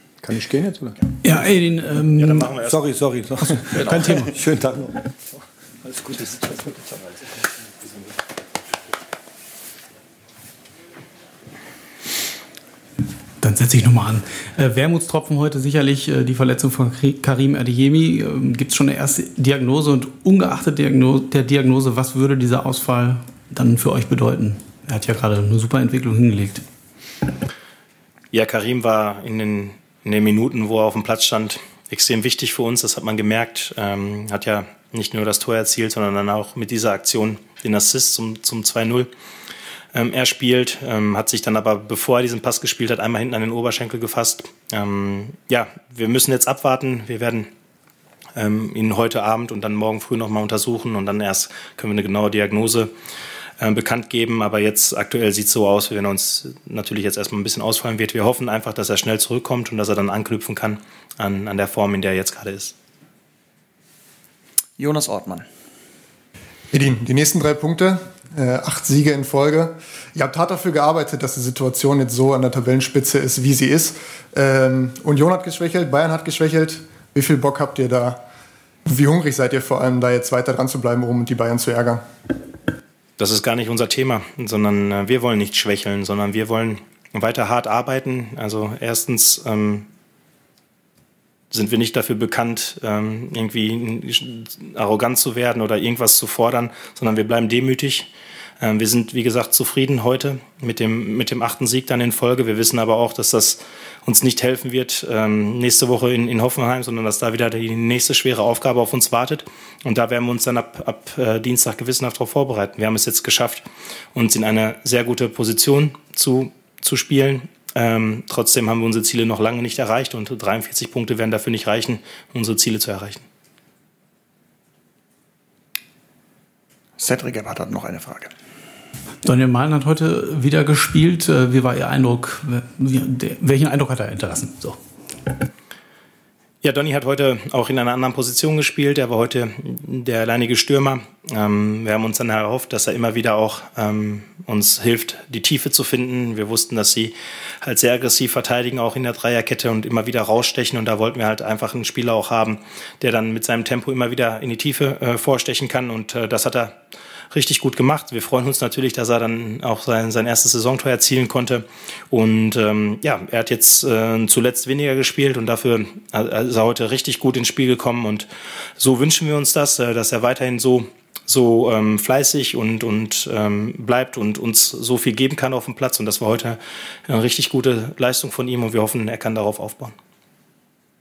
Kann ich gehen jetzt? Oder? Ja, Edin. Ähm, ja, dann machen wir erst. Sorry, sorry. sorry. Kein Thema. Schönen Tag noch. Alles Gute. Dann setze ich nochmal an. Äh, Wermutstropfen heute sicherlich äh, die Verletzung von Karim Adeyemi. Ähm, Gibt es schon eine erste Diagnose und ungeachtet Diagnose, der Diagnose, was würde dieser Ausfall dann für euch bedeuten? Er hat ja gerade eine super Entwicklung hingelegt. Ja, Karim war in den in den Minuten, wo er auf dem Platz stand, extrem wichtig für uns. Das hat man gemerkt. Ähm, hat ja nicht nur das Tor erzielt, sondern dann auch mit dieser Aktion den Assist zum, zum 2-0 ähm, er spielt, ähm, hat sich dann aber, bevor er diesen Pass gespielt hat, einmal hinten an den Oberschenkel gefasst. Ähm, ja, wir müssen jetzt abwarten. Wir werden ähm, ihn heute Abend und dann morgen früh nochmal untersuchen und dann erst können wir eine genaue Diagnose äh, bekannt geben. Aber jetzt aktuell sieht es so aus, wie wenn er uns natürlich jetzt erstmal ein bisschen ausfallen wird. Wir hoffen einfach, dass er schnell zurückkommt und dass er dann anknüpfen kann an, an der Form, in der er jetzt gerade ist. Jonas Ortmann. Edin, die nächsten drei Punkte, äh, acht Siege in Folge. Ihr habt hart dafür gearbeitet, dass die Situation jetzt so an der Tabellenspitze ist, wie sie ist. Ähm, Union hat geschwächelt, Bayern hat geschwächelt. Wie viel Bock habt ihr da? Wie hungrig seid ihr vor allem, da jetzt weiter dran zu bleiben, um die Bayern zu ärgern? Das ist gar nicht unser Thema, sondern äh, wir wollen nicht schwächeln, sondern wir wollen weiter hart arbeiten. Also erstens ähm, sind wir nicht dafür bekannt, ähm, irgendwie arrogant zu werden oder irgendwas zu fordern, sondern wir bleiben demütig. Ähm, wir sind, wie gesagt, zufrieden heute mit dem, mit dem achten Sieg dann in Folge. Wir wissen aber auch, dass das uns nicht helfen wird ähm, nächste Woche in, in Hoffenheim, sondern dass da wieder die nächste schwere Aufgabe auf uns wartet. Und da werden wir uns dann ab, ab äh, Dienstag gewissenhaft darauf vorbereiten. Wir haben es jetzt geschafft, uns in eine sehr gute Position zu, zu spielen. Ähm, trotzdem haben wir unsere Ziele noch lange nicht erreicht und 43 Punkte werden dafür nicht reichen, unsere Ziele zu erreichen. Cedric Ebert hat noch eine Frage. Daniel Mahlen hat heute wieder gespielt. Äh, wie war Ihr Eindruck? Welchen Eindruck hat er hinterlassen? So. Ja, Donny hat heute auch in einer anderen Position gespielt. Er war heute der alleinige Stürmer. Ähm, wir haben uns dann erhofft, dass er immer wieder auch ähm, uns hilft, die Tiefe zu finden. Wir wussten, dass sie halt sehr aggressiv verteidigen, auch in der Dreierkette und immer wieder rausstechen. Und da wollten wir halt einfach einen Spieler auch haben, der dann mit seinem Tempo immer wieder in die Tiefe äh, vorstechen kann. Und äh, das hat er richtig gut gemacht. Wir freuen uns natürlich, dass er dann auch sein, sein erstes Saisontor erzielen konnte. Und ähm, ja, er hat jetzt äh, zuletzt weniger gespielt und dafür ist er heute richtig gut ins Spiel gekommen. Und so wünschen wir uns das, äh, dass er weiterhin so so ähm, fleißig und, und ähm, bleibt und uns so viel geben kann auf dem Platz. Und das war heute eine richtig gute Leistung von ihm und wir hoffen, er kann darauf aufbauen.